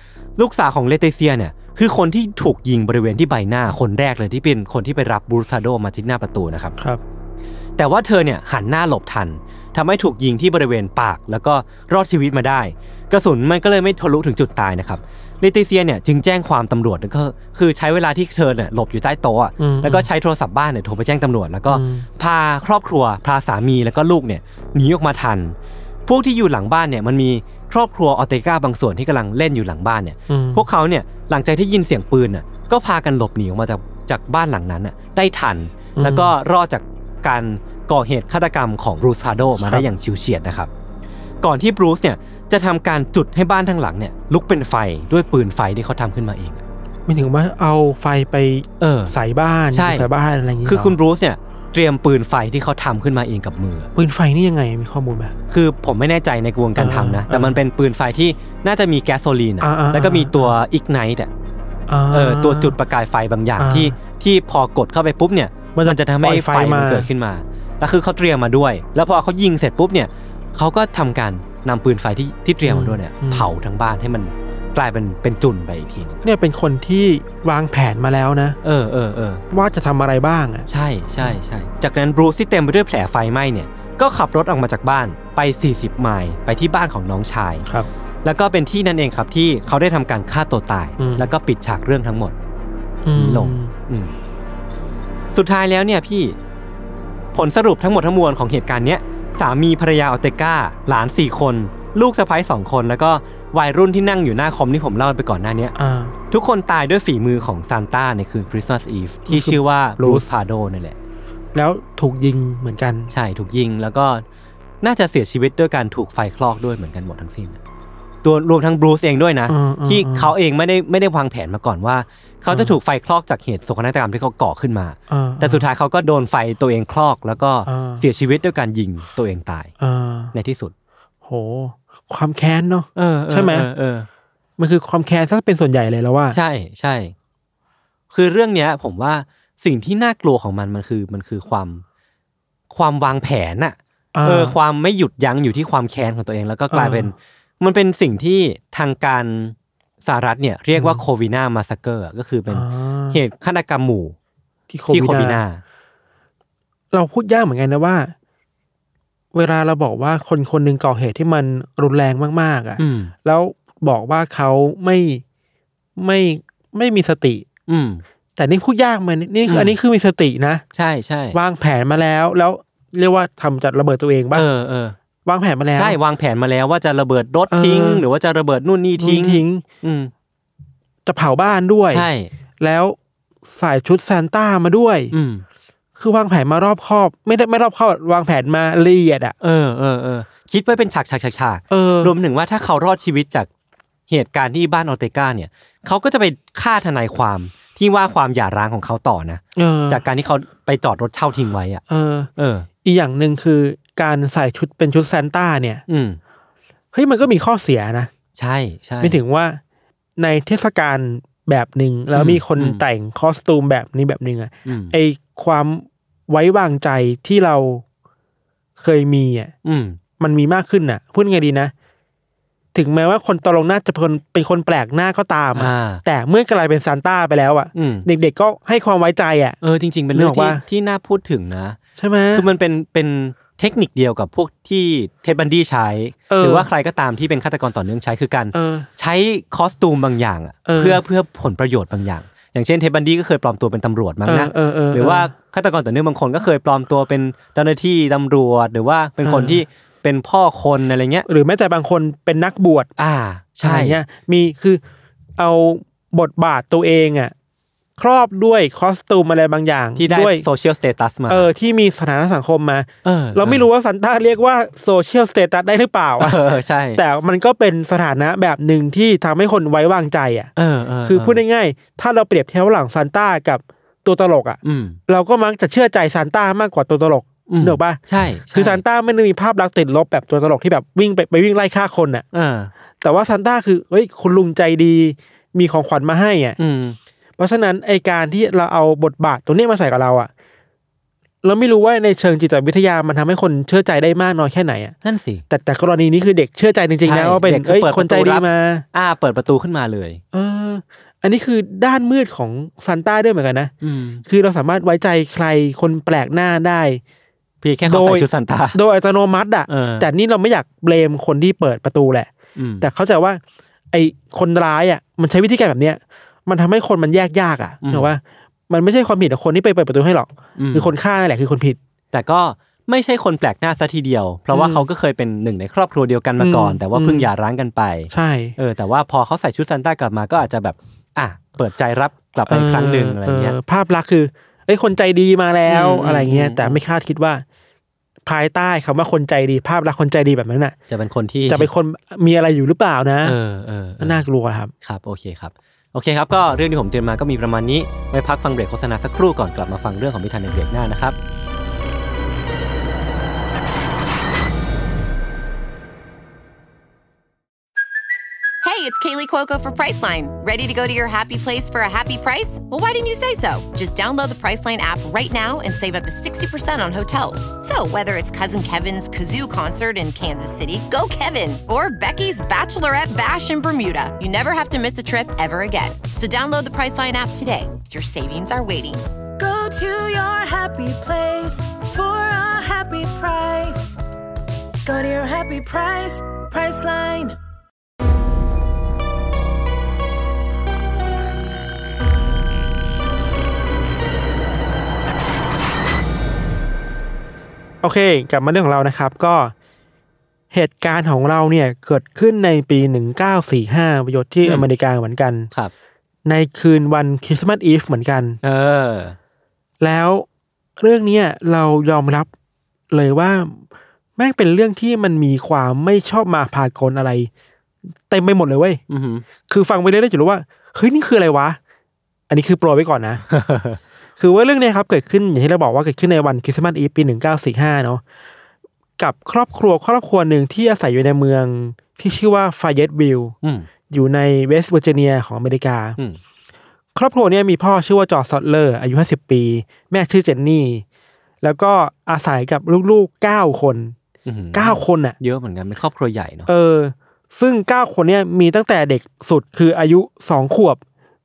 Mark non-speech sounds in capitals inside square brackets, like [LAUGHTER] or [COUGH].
ลูกสาวของเลเตเซียเนี่ยคือคนที่ถูกยิงบริเวณที่ใบหน้าคนแรกเลยที่เป็นคนที่ไปรับบรูซพาโดมาที่หน้าประตูนะครับ ครับ แต่ว่าเธอเนี่ยหันหน้าหลบทันทำให้ถูกยิงที่บริเวณปาก แล้วก็รอดชีวิตมาได้ กระสุนมันก็เลยไม่ทะลุถึงจุดตายนะครับลิติเซียเนี่ยจึงแจ้งความตำรวจแล้วก็คือใช้เวลาที่เธอเนี่ยหลบอยู่ใต้โต๊ะอะ อืม แล้วก็ใช้โทรศัพท์บ้านเนี่ยโทรไปแจ้งตำรวจ แล้วก็ อืม พาครอบครัว พาสามีแล้วก็ลูกเนี่ยหนีออกมาทัน พวกที่อยู่หลังบ้านเนี่ยมันมีครอบครัวออเตกาบางส่วนที่กำลังเล่นอยู่หลังบ้านเนี่ย อืม พวกเขาเนี่ยหลังจากที่ยินเสียงปืนน่ะก็พากันหลบหนีออกมาจากจากบ้านหลังนั้นน่ะได้ทัน แล้วก็รอดจากการก่อเหตุฆาตกรรมของบรูซพาโดมาได้อย่างชิวเฉียดนะครับ ก่อนที่บรูซเนี่ยจะทำการจุดให้บ้านทั้งหลังเนี่ยลุกเป็นไฟด้วยปืนไฟที่เขาทำขึ้นมาเอง ไม่ถึงว่าเอาไฟไป เออ ใส่บ้าน ใช่ ใส่บ้านอะไรอย่างงี้ คือ เหร คุณบรูซเนี่ยเตรียมปืนไฟที่เขาทำขึ้นมาเองกับมือ ปืนไฟนี่ยังไงมีข้อมูลไหม คือผมไม่แน่ใจในกระบวนการทำนะ อ่า แต่มันเป็นปืนไฟที่น่าจะมีแก๊สโซลีนอะ อ่าอ่า แล้วก็มีตัวอิกไนต์อะ อ่า เออตัวจุดประกายไฟบางอย่าง อ่า ที่ที่พอกดเข้าไปปุ๊บเนี่ย มันจะ มันจะทำ ปล่ ให้ อย ไฟ ไฟ มั มา นเกิดขึ้นมา แล้วคือเขาเตรียมมาด้วย แล้วพอเขายิงเสร็จปุ๊บเนี่ยเขาก็ทำการนำปืนไฟที่ที่เตรียมมาด้วยเนี่ยเผาทั้งบ้านให้มันกลายเป็นเป็นจุนไปอีกทีหนึง เนี่ยเป็นคนที่วางแผนมาแล้วนะ เออเออเออ ว่าจะทำอะไรบ้างอ่ะ ใช่ใช่ใช่จากนั้นบรูซที่เต็มไปด้วยแผลไฟไหม้เนี่ยก็ขับรถออกมาจากบ้านไป 40 ไมล์ไปที่บ้านของน้องชาย ครับ แล้วก็เป็นที่นั่นเองครับที่เขาได้ทำการฆ่าตัวตาย อืม แล้วก็ปิดฉากเรื่องทั้งหมด อืม ลง อืมสุดท้ายแล้วเนี่ยพี่ ผลสรุปทั้งหมดทั้งมวลของเหตุการณ์เนี้ยสามีภรรยาออเตก้า หลานสี่คน ลูกสะใภ้สองคน แล้วก็วัยรุ่นที่นั่งอยู่หน้าคอมที่ผมเล่าไปก่อนหน้าเนี้ย อ่า ทุกคนตายด้วยฝีมือของซานต้าในคืนคริสต์มาสอีฟที่ชื่อว่าบ Bruce รูซพาโดนั่นแหละ แล้วถูกยิงเหมือนกัน ใช่ถูกยิงแล้วก็น่าจะเสียชีวิตด้วยการถูกไฟคลอกด้วยเหมือนกันหมดทั้งสิ้นนะตัวรวมทั้งบรูซเองด้วยนะ อืมอืม ที่ อืม เขาเองไม่ได้ไม่ได้วางแผนมาก่อนว่า เขาจะถูกไฟคลอกจากเหตุโศกนาฏกรรมที่เขาก่อขึ้นมา อ่า แต่สุดท้ายเขาก็โดนไฟตัวเองคลอกแล้วก็ อ่า เสียชีวิตด้วยการยิงตัวเองตาย อ่า ในที่สุด โห ความแค้นเนาะ เออเออ ใช่ไหม เออเออ มันคือความแค้นซะเป็นส่วนใหญ่เลยแล้วว่า ใช่ใช่ คือเรื่องเนี้ย ผมว่าสิ่งที่น่ากลัวของมันมันคือมันคือความความวางแผนอะ อ่า เออ ความไม่หยุดยั้งอยู่ที่ความแค้นของตัวเอง แล้วก็กลายเป็น อ่ มันเป็นสิ่งที่ทางการสหรัฐเนี่ย เรียกว่าโควินามาสเกอร์ก็คือเป็น อ่า เหตุฆาตกรรมหมู่ ที่โค ที่โค วิ วิ ด นา เราพูดยากเหมือนกันนะว่า เวลาเราบอกว่าคนคนหนึ่งก่อเหตุที่มันรุนแรงมากๆอ่ะ อืม แล้วบอกว่าเขาไม่ไม่ไม่มีสติ อืม แต่นี่พูดยากมันนี่คือ ม อันนี้คือมีสตินะ ใช่ใช่ วางแผนมาแล้ว แล้วเรียกว่าทำจัดระเบิดตัวเองบ้าง เออเออ วางแผนมาแล้ว ใช่วางแผนมาแล้วว่าจะระเบิดรถ เออ ทิ้ง หรือว่าจะระเบิดนู่นนี่ ทิ้ ทิ้ ง ง ทิ้ง อืม จะเผาบ้านด้วย ใช่ แล้วใส่ชุดซานต้ามาด้วย อืม คือวางแผนมารอบคอบ ไม่ได้ไม่รอบคอบวางแผนมาละเอียดอ่ะ เออเออเออคิดไว้เป็นฉากฉากฉากฉาก เออ รวมถึงว่าถ้าเขารอดชีวิตจากเหตุการณ์ที่บ้านออเตกาเนี่ย เขาก็จะไปฆ่าทนายความที่ว่าความหย่าร้างของเขาต่อนะ เออ จากการที่เขาไปจอดรถเช่าทิ้งไว้อะ เออ เออ อีกอย่างหนึ่งคือการใส่ชุดเป็นชุดซานต้าเนี่ย อืม เฮ้ยมันก็มีข้อเสียนะ ใช่ใช่ ไม่ถึงว่าในเทศกาลแบบหนึ่งแล้วมีคน อืม แต่งคอสตูมแบบนี้แบบหนึ่งอ่ะ อืม ไอความไว้วางใจที่เราเคยมีอ่ะ อืม มันมีมากขึ้นน่ะ พูดไงดีนะ ถึงแม้ว่าคนตกลงหน้าจะเป็นเป็นคนแปลกหน้าก็ตามอ่ะ อ่า แต่เมื่อกลายเป็นซานต้าไปแล้วอ่ะ อืม เด็กๆก็ให้ความไว้ใจอ่ะ เออจริง ๆ เป็นเรื่อง นึกออก ที่ ปะ ที่น่าพูดถึงนะ ใช่ไหม คือมันเป็นเป็นเทคนิคเดียวกับพวกที่เทดบันดี้ใช้ เออ หรือว่าใครก็ตามที่เป็นฆาตกรต่อเนื่องใช้คือการ เออ ใช้คอสตูมบางอย่างอะ เออ เพื่อเพื่อผลประโยชน์บางอย่าง อย่างเช่นเทปบันดี้ก็เคยปลอมตัวเป็นตำรวจมั้งนะ เออเเ หรือว่าฆาตกรต่อเนื่องบางคนก็เคยปลอมตัวเป็นเจ้าหน้าที่ตำรวจ หรือว่าเป็นคนที่เป็นพ่อคนอะไรเงี้ย หรือแม้แต่บางคนเป็นนักบวช อ่าใช่ อะไรเงี้ยมีคือเอาบทบาทตัวเองอ่ะครอบด้วยคอสตูมอะไรบางอย่าง ที่ได้ วย โซเชียลสเตตัสมา เออที่มีสถานะสังคมมา เออ เราไม่รู้ว่าซันต้าเรียกว่าโซเชียลสเตตัสได้หรือเปล่าอะ เออใช่ แต่มันก็เป็นสถานะแบบหนึ่งที่ทำให้คนไว้วางใจอ่ะ เออเเ คือพูดง่ายๆ ถ้าเราเปรียบเทียบระหลังซันต้ากับตัวตลกอ่ะ อืม เราก็มักจะเชื่อใจซันต้ามากกว่าตัวตลก อืม นึกออกปะ ใช่ใช่ คือซานต้าไม่ได้มีภาพลักษณ์ติดลบแบบตัวตลกที่แบบวิ่งไปไปวิ่งไล่ฆ่าคนน่ะ เออ แต่ว่าซานต้าคือเอ้ยคุณลุงใจดี มีของขวัญมาให้อ่ะ อืม เพราะฉะนั้นไอการที่เราเอาบทบาทตรงเนี้ยมาใส่กับเราอ่ะ เราไม่รู้ว่าในเชิงจิตวิทยามันทำให้คนเชื่อใจได้มากน้อยแค่ไหนอ่ะ นั่นสิ แต่แต่กรณีนี้คือเด็กเชื่อใจจริงๆนะ ใช่ ว่าเป็น เด็กคือ เอ้ย เปิด คนใจ ประตู ดี รับ มา อ่า เปิดประตูขึ้นมาเลย เออ อันนี้คือด้านมืดของซานต้าด้วยเหมือนกันนะ อืม คือเราสามารถไว้ใจใครคนแปลกหน้าได้ พี่แค่เขา โด ใส่ ย ชุดซานต้า โดยอัตโนมัติอ่ะ เออ แต่นี่เราไม่อยากเบลมคนที่เปิดประตูแหละ อืม แต่เข้าใจว่า ไอ้คนร้ายอ่ะ มันใช้วิธีการแบบเนี้ย มันทำให้คนมันแยกยากอ่ะเห็นว่า มันไม่ใช่ความผิดของคนที่ไปเปิดประตูให้หรอก ม คือคนฆ่านั่นแหละคือคนผิด แต่ก็ไม่ใช่คนแปลกหน้าซะทีเดียว เพราะว่า อืม เขาก็เคยเป็นหนึ่งในครอบครัวเดียวกันมาก่อน อืม แต่ว่าเพิ่ง อืม หย่าร้างกันไป ใช่ เออ แต่ว่าพอเขาใส่ชุดซานต้ากลับมาก็อาจจะแบบ อ่ะ เปิดใจรับกลับไปอีกครั้งหนึ่งอะไรเงี้ย ภาพลักษณ์คือไอ้ยคนใจดีมาแล้ว อืม อะไรเงี้ย อืม แต่ไม่คาดคิดว่า ภายใต้คำว่าคนใจดีภาพลักษณ์คนใจดีแบบนั้นน่ะ จะเป็นคนที่ จะเป็นคนมีอะไรอยู่หรือเปล่านะ เออเออเออ น่ากลัวครับ ครับ โอเคครับ โอเคครับ ก็เรื่องที่ผมเตรียมมาก็มีประมาณนี้ ไว้พักฟังเบรกโฆษณาสักครู่ก่อนกลับมาฟังเรื่องของพิธันในเบรกหน้านะครับ Hey, it's Kaylee Cuoco for Priceline. Ready to go to your happy place for a happy price? Well, why didn't you say so? Just download the Priceline app right now and save up to 60% on hotels. So, whether it's Cousin Kevin's Kazoo concert in Kansas City, go Kevin, or Becky's Bachelorette Bash in Bermuda, you never have to miss a trip ever again. So, download the Priceline app today. Your savings are waiting. Go to your happy place for a happy price. Go to your happy price, Priceline. โอเค กลับมาเรื่องของเรานะครับ ก็เหตุการณ์ของเราเนี่ยเกิดขึ้นในปี 1945ประโยชน์ที่ อืม อเมริกาเหมือนกัน ครับ ในคืนวันคริสต์มาสอีฟเหมือนกัน เออ แล้วเรื่องเนี้ยเรายอมรับเลยว่าแม่งเป็นเรื่องที่มันมีความไม่ชอบมาพากลอะไรเต็มไปหมดเลยเว้ย อือหือ คือฟังไปเรื่อยๆจะรู้ว่าเฮ้ยนี่คืออะไรวะ อันนี้คือโปรยไว้ก่อน [LAUGHS] นะ คือว่าเรื่องเนี้ยครับเกิดขึ้นอย่างที่เราบอกว่าเกิดขึ้นในวันคริสต์มาสอีฟปีหนึ่งเก้าสี่ห้าเนาะกับครอบครัวครอบครัวหนึ่งที่อาศัยอยู่ในเมืองที่ชื่อว่าฟาเยตวิล อืม อยู่ในเวสต์เวอร์จิเนียของอเมริกา อืม ครอบครัวเนี่ยมีพ่อชื่อว่าจอร์จซอตเลอร์ อายุ 50 ปี แม่ชื่อเจนนี่ แล้วก็อาศัยกับลูกๆ 9 คน อือหือ 9 คนน่ะ เยอะเหมือนกันเป็นครอบครัวใหญ่เนาะ เออ ซึ่ง 9 คนเนี่ยมีตั้งแต่เด็กสุดคืออายุ 2 ขวบ